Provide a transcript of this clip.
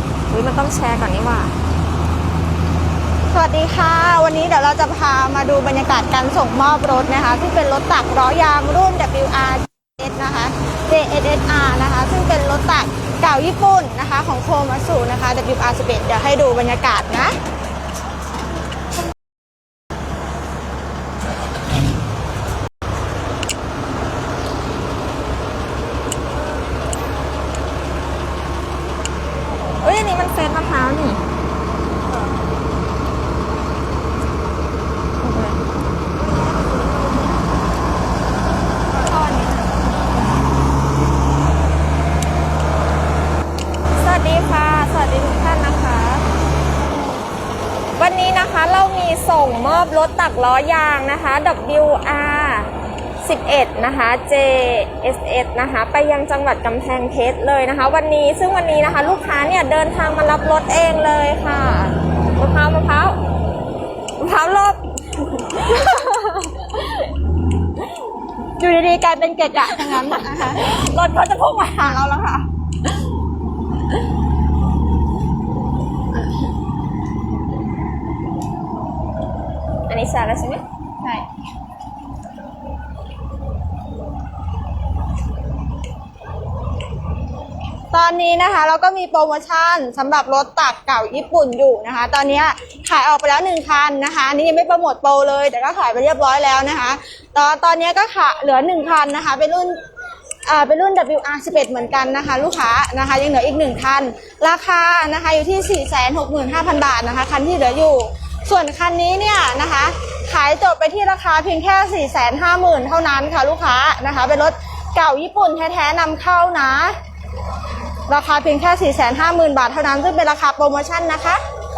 อุ้ยมันต้องแชร์ก่อนนี่ว่า สวัสดีค่ะ วันนี้เดี๋ยวเราจะพามาดูบรรยากาศการส่งมอบรถนะคะซึ่งเป็นรถตักล้อยางรุ่น WRS นะคะ JSR นะคะ ซึ่งเป็นรถตักเก่าญี่ปุ่นนะคะ ของโคมาสุนะคะ WR11 เดี๋ยวให้ดูบรรยากาศนะ เอ้ยอันนี้มันเฟซมะพร้าวนี่สวัสดีค่ะ สวัสดีทุกท่านนะคะ วั นะคะเรามีส่งมอบรถตักล้อยางนะคะ WR 11 นะคะ JSS นะคะ ไปยังจังหวัดกำแพงเพชรเลยนะคะ วันนี้ซึ่งวันนี้นะคะ ลูกค้าเนี่ยเดินทางมารับรถเองเลยค่ะมะพร้าวมะพร้าวมะพร้าวรอบอยู่ดีๆกลายเป็นเกะกะทั้งนั้นนะคะรถเขาจะพุ่งมาหาเราแล้วค่ะ อันนี้แชร์แล้วใช่ไหมใช่ตอนนี้นะคะเราก็มีโปรโมชั่นสำหรับรถตักเก่าญี่ปุ่นอยู่นะคะ ตอนนี้ขายออกไปแล้วหนึ่งคันนะคะอันนี้ยังไม่โปรโมทโปรเลย แต่ก็ขายไปเรียบร้อยแล้วนะคะตอนตอนนี้ก็ขายเหลือหนึ่งคันนะคะ เป็นรุ่นอ่าเป็นรุ่น WR11 เหมือนกันนะคะ ลูกค้านะคะยังเหลืออีกหนึ่งคัน ราคานะคะอยู่ที่ 465,000 บาทนะคะคันที่เหลืออยู่ ส่วนคันนี้เนี่ยนะคะ ขายจบไปที่ราคาเพียงแค่ 450,000 เท่านั้นค่ะลูกค้านะคะ เป็นรถเก่าญี่ปุ่นแท้ๆนำเข้านะ ราคาเพียงแค่ 450,000 บาทเท่านั้น ซึ่งเป็นราคาโปรโมชั่นนะคะ